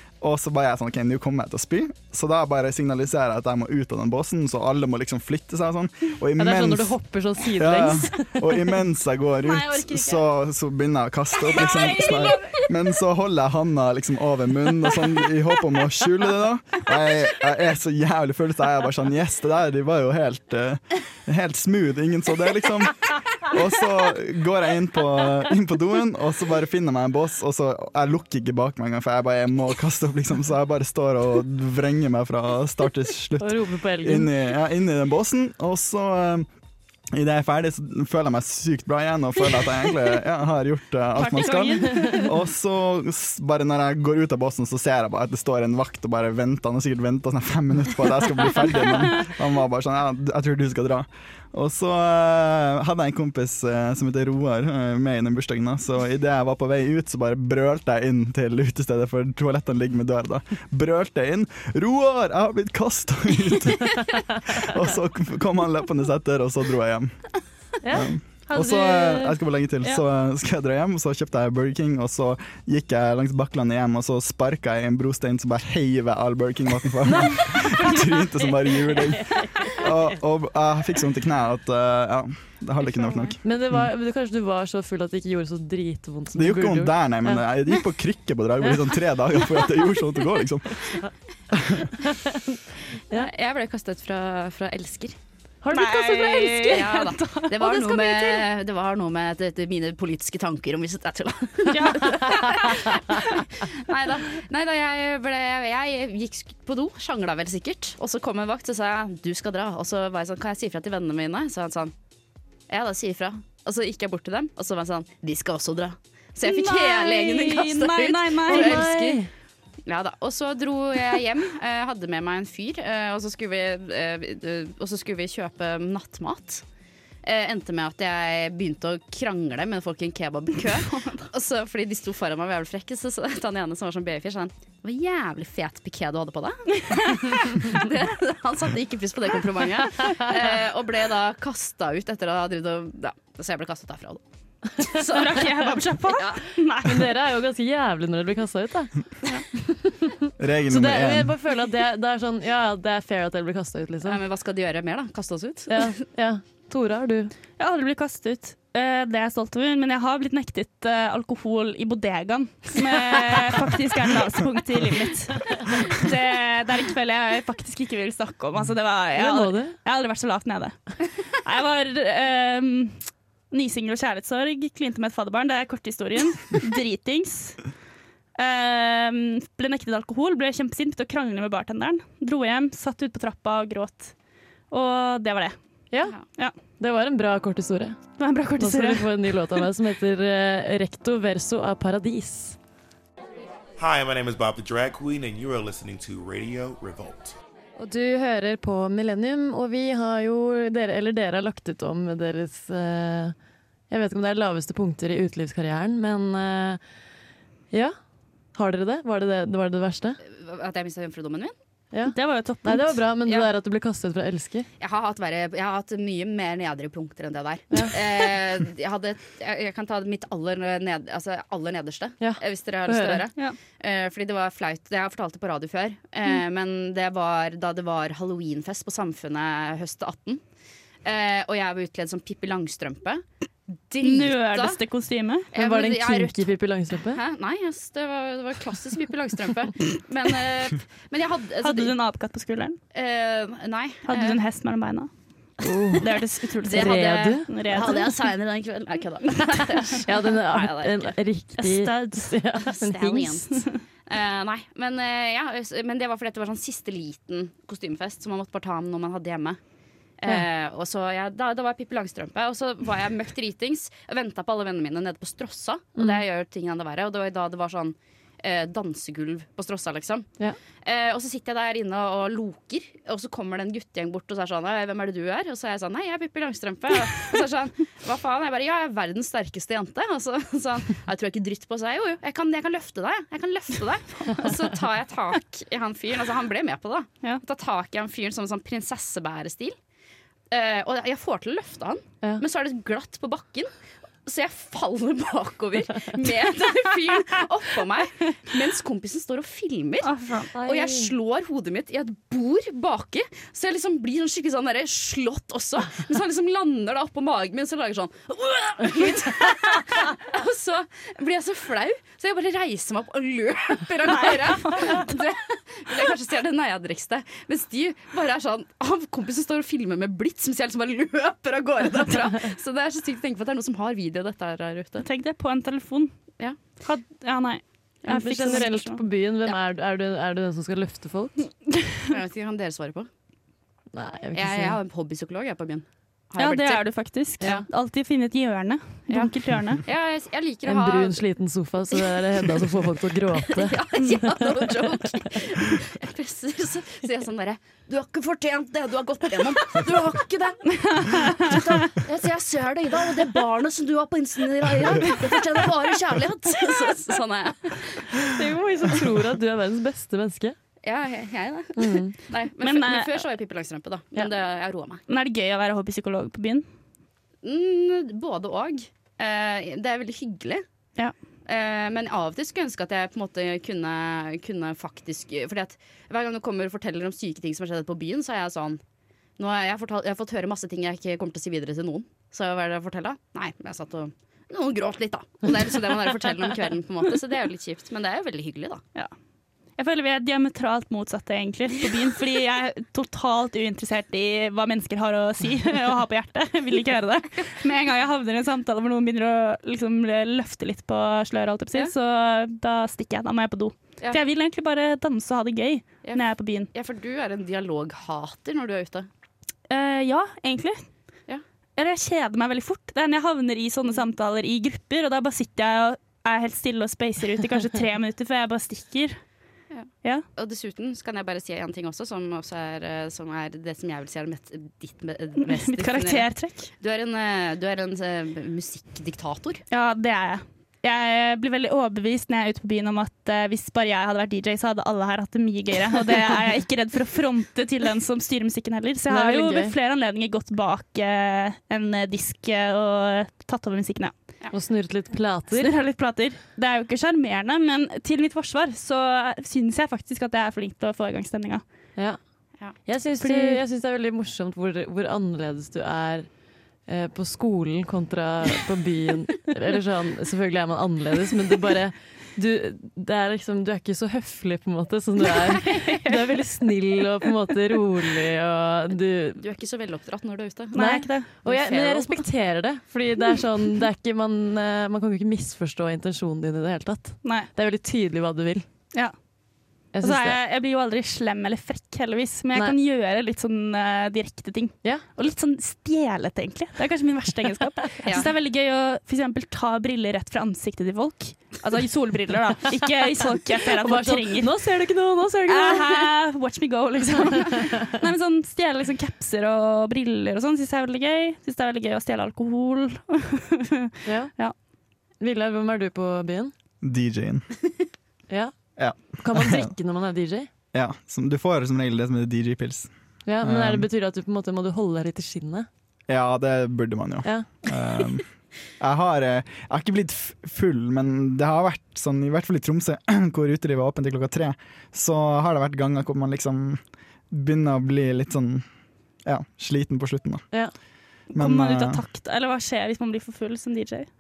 Og så bare er jeg sånn, ok, nå kommer jeg til å spy, så da bare signaliserer jeg at jeg må ut av den båsen, så alle må liksom flytte seg og sånn. Og Ja, det er sånn når imens du hopper sånn ja, ja. sidelengs. Og imens jeg går Nei, jeg orker ut, ikke. så, så begynner jeg å kaste opp. Liksom, snart. Men så holder jeg handa liksom over munnen og sånn, i håp om å skjule det. da Og Jeg, jeg er så jævlig full, så jeg er bare sånn Yes, det der de var jo helt, eh, helt smooth. Ingen så det, liksom. Og så går jeg inn på, inn på doen, og så bare finner jeg meg en bås. Og så Jeg lukker ikke bak meg engang, for jeg bare jeg må kaste opp, liksom. Så jeg bare står og vrenger meg fra start til slutt Og roper på elgen. inn i, ja, inn i den båsen, og så eh, Idet jeg er ferdig, så føler jeg meg sykt bra igjen og føler at jeg egentlig ja, har gjort eh, alt man skal. Og så s- bare når jeg går ut av båsen, så ser jeg bare at det står en vakt og bare venter. Han har sikkert venta sånn fem minutter på at jeg skal bli ferdig, men han var bare sånn Ja, jeg tror du skal dra. Og så eh, hadde jeg en kompis eh, som heter Roar eh, med i den bursdagen, da. så idet jeg var på vei ut, så bare brølte jeg inn til utestedet, for toalettene ligger med døra da. Brølte jeg inn 'Roar, jeg har blitt kasta ut'. og så kom han løpende etter, og så dro jeg hjem. Ja. Og så, eh, jeg skal bare legge til, Ja. så eh, skal jeg dra hjem, så kjøpte jeg Burger King, og så gikk jeg langs Bakklandet hjem, og så sparka jeg i en brostein som bare heiv jeg all Burger King-maten for meg. Trynte som bare juling. Og, og jeg fikk sånn til kneet at eh, ja, det hadde ikke vært nok. Men det var, men kanskje du var så full at det ikke gjorde så dritvondt som Det det gjorde ikke burde vondt gjort. der, nei, men eh, jeg gikk på krykke på Dragvoll i sånn tre dager for at det gjorde så vondt å gå, liksom. Jeg ble kasta ut fra, fra elsker. Har du blitt kastet fra elsker? Ja, da. Det, var det skal noe med, det var noe med at- at mine politiske tanker om hvis jeg tulla. Ja. Nei da. jeg, ble, jeg gikk sk- på do, sjangla vel sikkert. Og så kom en vakt og sa jeg, du skal dra. Og så var jeg sånn, kan jeg si ifra til vennene mine? Så han sånn, ja da, si ifra. Og så gikk jeg bort til dem, og så var jeg sånn, de skal også dra. Så jeg fikk hele gjengen kasta Nei, ut. nei, Å, nei. Jeg nei. elsker. Ja da. Og så dro jeg hjem, eh, hadde med meg en fyr, eh, og så skulle vi, eh, eh, og så skulle vi kjøpe nattmat. Eh, endte med at jeg begynte å krangle med folk i en kebabkø. Og så, fordi de sto foran meg og var jævlig frekke, så sa han ene som var sånn babyfish, han Hva jævlig fet piké du hadde på deg. det, han satte ikke pris på det komplimentet. Eh, og ble da kasta ut etter å ha drevet og ja, Så jeg ble kastet derfra. Da. Så rakk jeg kebabsjappa. Ja. Nei. Men dere er jo ganske jævlig når dere blir kasta ut, da. Regel Så det, nummer jeg én. bare føler at det, det er sånn Ja, det er fair at dere blir kasta ut, Nei, liksom. Eh, men hva skal de gjøre mer, da? Kaste oss ut? Ja, ja. Tora, har du Jeg har aldri blitt kastet ut. Eh, Det er jeg stolt over, men jeg har blitt nektet eh, alkohol i bodegaen. Som eh, faktisk er det laveste punktet i livet mitt. Det, det er en kveld jeg faktisk ikke vil snakke om. Altså, det var, jeg, Eller har nå aldri, du? jeg har aldri vært så lavt nede. Nei, Jeg var ehm, nysingel og kjærlighetssorg, klinte med et fadderbarn, det er korthistorien. Dritings. Ehm, ble nektet alkohol, ble kjempesint, begynte å krangle med bartenderen. Dro hjem, satt ute på trappa og gråt. Og det var det. Ja. Ja. Det var en bra kort historie. Det var en bra Nå skal korthistorie. du få en ny låt av meg som heter eh, 'Recto verso av Paradis'. Hi, my name is Bob the Drag Queen, and you are listening to Radio Revolt. Og du hører på Millennium, og vi har jo dere, eller dere har lagt ut om deres eh, Jeg vet ikke om det er laveste punkter i utelivskarrieren, men eh, ja. Har dere det? Var det det, var det, det verste? At jeg mista jomfrudommen min? Ja. Det var jo et Nei, toppunkt. det var bra, men det Ja. der at du ble kastet fra elsker Jeg har hatt, verre, jeg har hatt mye mer nedre punkter enn det der. Eh, jeg, hadde, jeg, jeg kan ta mitt aller, ned, altså aller nederste, Ja, eh, hvis dere få har lyst til å høre. høre. Ja. Eh, fordi det var flaut. Jeg har fortalt det på radio før, eh, Mm. men det var da det var halloweenfest på Samfunnet høsten 18. Eh, og jeg var utkledd som Pippi Langstrømpe. Nerdeste kostyme. Men var det Jeg- en jeg er kinky Pippi Langstrømpe? Hæ? Nei, ass, det, var, det var klassisk Pippi Langstrømpe. Men, eh, men jeg hadde altså, Hadde du en apekatt på skulderen? eh, Nei. Hadde eh, du en hest mellom beina? Oh. Det hørtes utrolig Det ut. hadde Drev jeg- du? Red. Eh, Hadde jeg seinere den kvelden? Nei, kødda. Ja, den Nei, det er er en riktig ja, en hings. Stallions. Eh, nei, men, eh, ja, s- men det var fordi at det var sånn siste liten kostymefest, så man måtte bare ta med noe man hadde hjemme. Eh, og så, ja, da, da var jeg Pippi Langstrømpe, og så var jeg møkk dritings. Venta på alle vennene mine nede på Strossa, og det gjør ting enda verre. Og det var da det var sånn eh, dansegulv på Strossa, liksom. Ja. Eh, og så sitter jeg der inne og loker, og så kommer det en guttegjeng bort og så er sånn «Hei, 'Hvem er det du er?' Og så er jeg sånn 'Nei, jeg er Pippi Langstrømpe'. Og så er det sånn 'Hva faen?' Jeg bare 'Ja, jeg er verdens sterkeste jente'. Og så sånn 'Jeg tror jeg ikke dritt på', så jeg 'Jo, jo, jeg kan, jeg kan løfte deg'. Jeg kan løfte deg. Og så tar jeg tak i han fyren. Altså, han ble med på det, da. Ja. Jeg Tar tak i han fyren som en sånn prinsessebærestil. Eh, og jeg får til å løfte han, Ja. men så er det glatt på bakken. Så jeg faller bakover med denne fyren oppå meg, mens kompisen står og filmer. Å, faen. Og jeg slår hodet mitt i et bord baki, så jeg liksom blir sånn skikkelig sånn derre slått også. Mens han liksom lander da oppå magen min, så lager jeg sånn lyd. Og så blir jeg så flau, så jeg bare reiser meg opp og løper av gårde. Det vil jeg kanskje si er det nedrigste. Mens de bare er sånn Han kompisen står og filmer med blits, mens jeg liksom bare løper av gårde derfra. Så det er så sykt å tenke på at det er noen som har video av dette her der ute. Tenk det, på en telefon. Ja. Had, ja, nei. Ja, Jeg men fikk sånn generelt spørsmål. på byen, hvem er, du- er, du, er du den som skal løfte folk? Jeg vet ikke, Kan dere svare på? Nei, jeg vil Jeg, ikke jeg si har en hobbypsykolog jeg på byen. Har jeg Ja, blitt det til. er du faktisk. Ja. Alltid finne et hjørne. Ja. Dunkelt hjørne. Ja, jeg, jeg liker å En ha brun, sliten sofa, så det er Hedda som får folk til å gråte. ja, ja, no joke. Jeg presser, så sier jeg sånn derre Du har ikke fortjent det du har gått gjennom. Du har ikke det. Vet du hva? Jeg, sier, jeg ser det i deg, og det barnet som du har på innsiden i deg, Ira, det fortjener bare kjærlighet. Så, sånn er jeg. Det er jo mange som tror at du er verdens beste menneske. Ja, jeg, jeg da. Mm. Nei, men, Men, før- men eh, før så var jeg Pippi Langstrømpe, da. Men det, jeg roa meg. Men er det gøy å være hobbypsykolog på byen? Mm, både og. Eh, det er veldig hyggelig. Ja. Eh, men av og til skulle jeg ønske at jeg på en måte kunne, kunne faktisk Fordi at hver gang du kommer og forteller om syke ting som har skjedd på byen, så er jeg sånn nå har jeg, fortalt, jeg har fått høre masse ting jeg ikke kommer til å si videre til noen. Så hva er det jeg forteller? Nei, men jeg satt og Noen gråt litt, da. Og det er liksom det man er å fortelle om kvelden, på en måte. Så det er jo litt kjipt. Men det er jo veldig hyggelig, da. Jeg føler vi er diametralt motsatte egentlig på byen, fordi jeg er totalt uinteressert i hva mennesker har å si og har på hjertet. Jeg vil ikke høre det. Med en gang jeg havner i en samtale hvor noen begynner å liksom, løfte litt på sløret, holdt jeg på å si, så da stikker jeg. Da må jeg på do. Ja. For jeg vil egentlig bare danse og ha det gøy Ja. når jeg er på byen. Ja, for du er en dialoghater når du er ute. Eh, ja, egentlig. Ja. Eller jeg kjeder meg veldig fort. Det er når jeg havner i sånne samtaler i grupper, og da bare sitter jeg og er helt stille og spacer ut i kanskje tre minutter før jeg bare stikker. Og dessuten så kan jeg bare si en ting også, som, også er, eh, som er det som jeg vil si er mest, ditt me- mest Mitt karaktertrekk. Du er en, eh, du er en eh, musikkdiktator. Ja, det er jeg. Jeg blir veldig overbevist når jeg er ute på byen om at eh, hvis bare jeg hadde vært DJ, så hadde alle her hatt det mye gøyere. Og det er jeg ikke redd for å fronte til den som styrer musikken heller. Så jeg Det er har jo veldig gøy. ved flere anledninger gått bak eh, en eh, disk eh, og tatt over musikken, ja. Og snurret litt plater. Snurra litt plater. Det er jo ikke sjarmerende, men til mitt forsvar så eh, syns jeg faktisk at jeg er flink til å få i gang stemninga. Ja. Ja. Jeg syns Fordi- du- jeg syns det er veldig morsomt hvor, hvor annerledes du er eh, på skolen kontra på byen. Eller sånn, selvfølgelig er man annerledes, men det bare du, det er liksom, du er ikke så høflig, på en måte, som du er. Du er veldig snill og på en måte rolig, og du Du er ikke så veloppdratt når du er ute. Nei. Nei, ikke det. Og jeg, men jeg Pharaoh. respekterer det, Fordi det er sånn det er ikke, man, eh, man kan jo ikke misforstå intensjonen din i det hele tatt. Nei. Det er veldig tydelig hva du vil. Ja. Jeg Og så syns er det. Altså, jeg, jeg blir jo aldri slem eller frekk, heldigvis, men jeg Nei. kan gjøre litt sånn eh, direkte ting. Ja. Og litt sånn stjålete, egentlig. Det er kanskje min verste egenskap. Jeg syns det er veldig gøy å for eksempel, ta briller rett fra ansiktet til folk. Altså solbriller, da. Ikke i folk jeg ser at Og bare folk sånn, trenger. Nå ser du ikke noe! Nå ser du ikke noe! Æhæ, watch me go, liksom. Nei, men sånn, Stjele liksom capser og briller og sånn syns jeg er veldig gøy. Syns det er veldig gøy å stjele alkohol. Ja. Ja. Villar, hvem er du på byen? DJ-en. Ja. Ja. Kan man drikke når man er DJ? Ja, som, du får som regel det som heter DJ-pils. Ja, men er det Um, betyr det at du på en måte må du holde deg litt i skinnet? Ja, det burde man jo. Ja. Um, jeg, har, eh, jeg har ikke blitt f- full, men det har vært sånn, i hvert fall i Tromsø, hvor utelivet er åpent til klokka tre, så har det vært ganger hvor man liksom begynner å bli litt sånn ja, sliten på slutten. Da. Ja. Men, Kommer man ut av eh, takt, eller hva skjer hvis man blir for full som DJ?